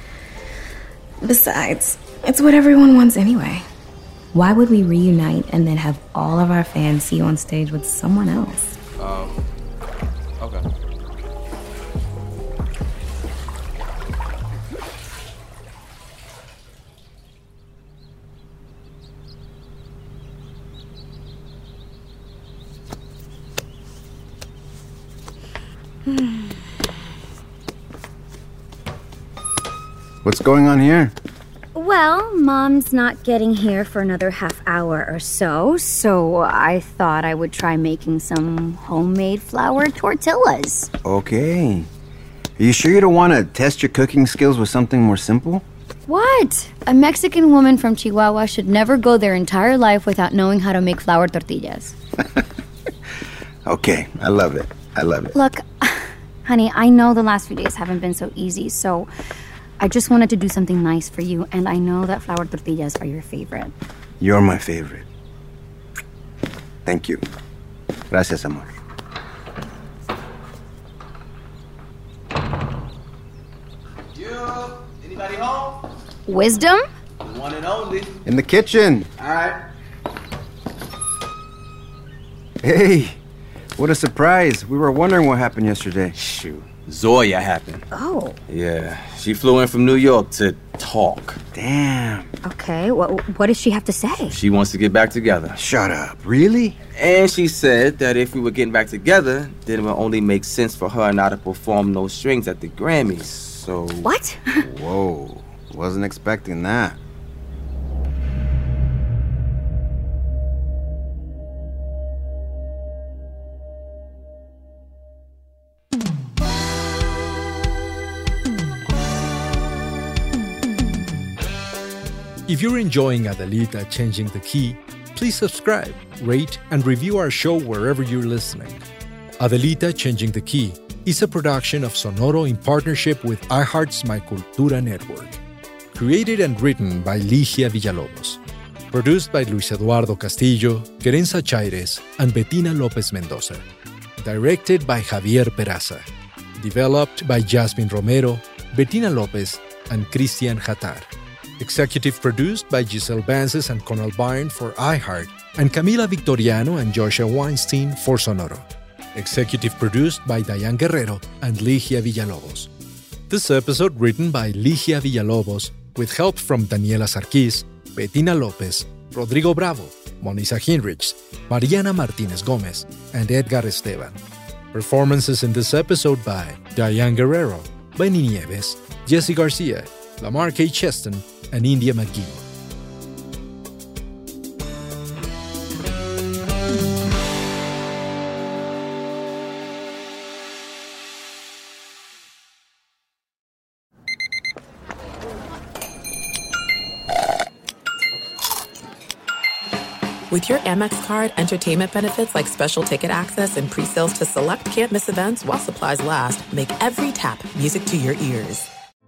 Besides, it's what everyone wants anyway. Why would we reunite and then have all of our fans see you on stage with someone else? Um, What's going on here? Well, Mom's not getting here for another half hour or so, so I thought I would try making some homemade flour tortillas. Okay. Are you sure you don't want to test your cooking skills with something more simple? What? A Mexican woman from Chihuahua should never go their entire life without knowing how to make flour tortillas. Okay, I love it. I love it. Look, honey, I know the last few days haven't been so easy, so I just wanted to do something nice for you, and I know that flour tortillas are your favorite. You're my favorite. Thank you. Gracias, amor. You, anybody home? Wisdom? The one and only. In the kitchen. All right. Hey, what a surprise. We were wondering what happened yesterday. Shoot. Zoya happened. Oh, Yeah, she flew in from New York to talk. Damn. okay. What, what does she have to say? She wants to get back together. Shut up. Really? And she said that if we were getting back together, then it would only make sense for her not to perform those strings at the Grammys. So. What? Whoa. Wasn't expecting that. If you're enjoying Adelita Changing the Key, please subscribe, rate, and review our show wherever you're listening. Adelita Changing the Key is a production of Sonoro in partnership with iHeart's My Cultura network. Created and written by Ligia Villalobos. Produced by Luis Eduardo Castillo, Querenza Chaires, and Bettina Lopez Mendoza. Directed by Javier Peraza. Developed by Jasmine Romero, Bettina Lopez, and Christian Hatar. Executive produced by Giselle Bances and Conal Byrne for iHeart, and Camila Victoriano and Joshua Weinstein for Sonoro. Executive produced by Diane Guerrero and Ligia Villalobos. This episode written by Ligia Villalobos with help from Daniela Sarkis, Bettina Lopez, Rodrigo Bravo, Monisa Hinrichs, Mariana Martinez Gomez, and Edgar Esteban. Performances in this episode by Diane Guerrero, Benny Nieves, Jesse Garcia, Lamar K. Cheston, and India McGee. With your Amex card, entertainment benefits like special ticket access and pre-sales to select campus events while supplies last, make every tap music to your ears.